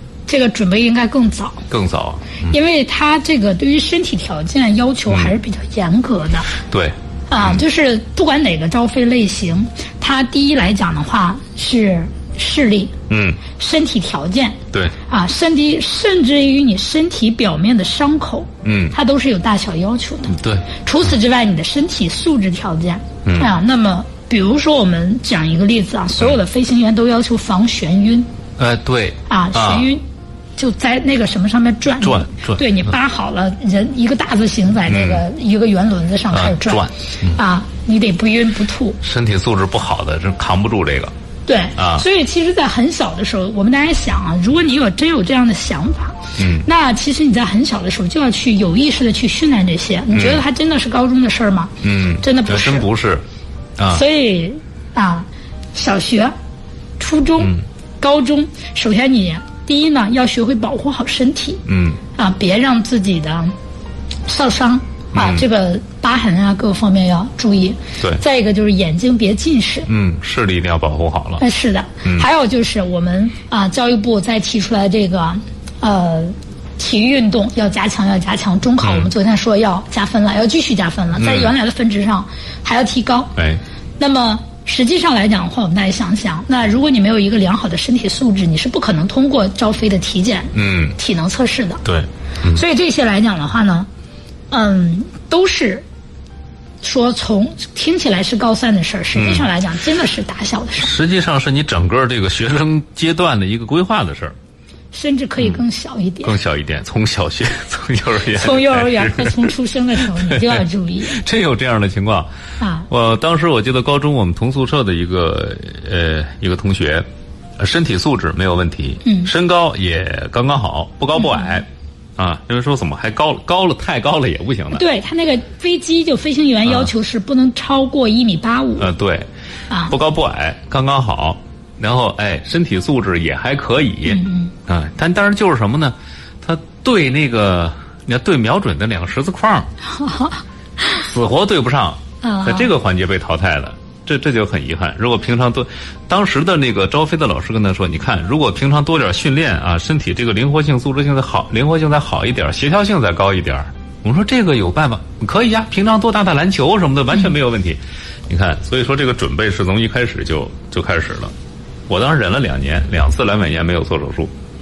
这个准备应该更早，更早。因为它这个对于身体条件要求还是比较严格的。对，嗯啊，就是不管哪个招飞类型，它第一来讲的话是视力、嗯，身体条件对，啊，甚至甚至于你身体表面的伤口，嗯它都是有大小要求的。对，除此之外，你的身体素质条件、嗯啊，那么比如说我们讲一个例子啊，所有的飞行员都要求防眩晕呃，对，啊，眩晕。就在那个什么上面转转转嗯对你扒好了人一个大字形在那个一个圆轮子上开始转啊啊，你得不晕不吐，身体素质不好的，真扛不住这个。对啊所以其实，在很小的时候，我们大家想啊，如果你有真有这样的想法，嗯，那其实你在很小的时候就要去有意识的去训练这些。你觉得它真的是高中的事儿吗？嗯，真的不这是。真不是，啊，所以啊，小学、初中、嗯高中，首先你第一呢要学会保护好身体，嗯，啊，别让自己的受伤啊，这个疤痕啊各个方面要注意。嗯对再一个就是眼睛别近视。嗯，视力一定要保护好了。呃，是的，嗯还有就是我们啊、教育部再提出来这个，呃，体育运动要加强，要加强。中嗯考我们昨天说要加分了，要继续加分了，在原来的分值上还要提高。哎，那么实际上来讲的话，我们大家想想，那如果你没有一个良好的身体素质，你是不可能通过招飞的体检、嗯，体能测试的。对，所以这些来讲的话呢，嗯，都是。说从听起来是高三的事儿，实际嗯上来讲真的是打小的事儿，实际上是你整个这个学生阶段的一个规划的事儿，甚至可以更小一点。嗯更小一点，从小 学，从幼儿园，哎从幼 儿园和从出生的时候，你就要注意真有这样的情况。啊。我当时我记得高中我们同宿舍的一个呃一个同学，呃身体素质没有问题，嗯，身高也刚刚好，不高不矮，嗯啊，有人说怎么还高了高了太高了也不行的，对他那个飞机，就飞行员啊要求是不能超过一米八五呃对，啊不高不矮刚刚好，然后哎身体素质也还可以，嗯啊，但当然就是什么呢？他对那个你要对瞄准的两个十字框，死活对不上，啊在这个环节被淘汰了。这这就很遗憾。如果平常多，当时的那个招飞的老师跟他说：“你看，如果平常多点训练啊，身体这个灵活性、组织性再好，灵活性再好一点，协调性再高一点。”我们说这个有办法，可以呀、平常多打打篮球什么的，完全没有问题。你看，所以说这个准备是从一开始就就开始了。我当时忍了两年，两次阑尾炎没有做手术，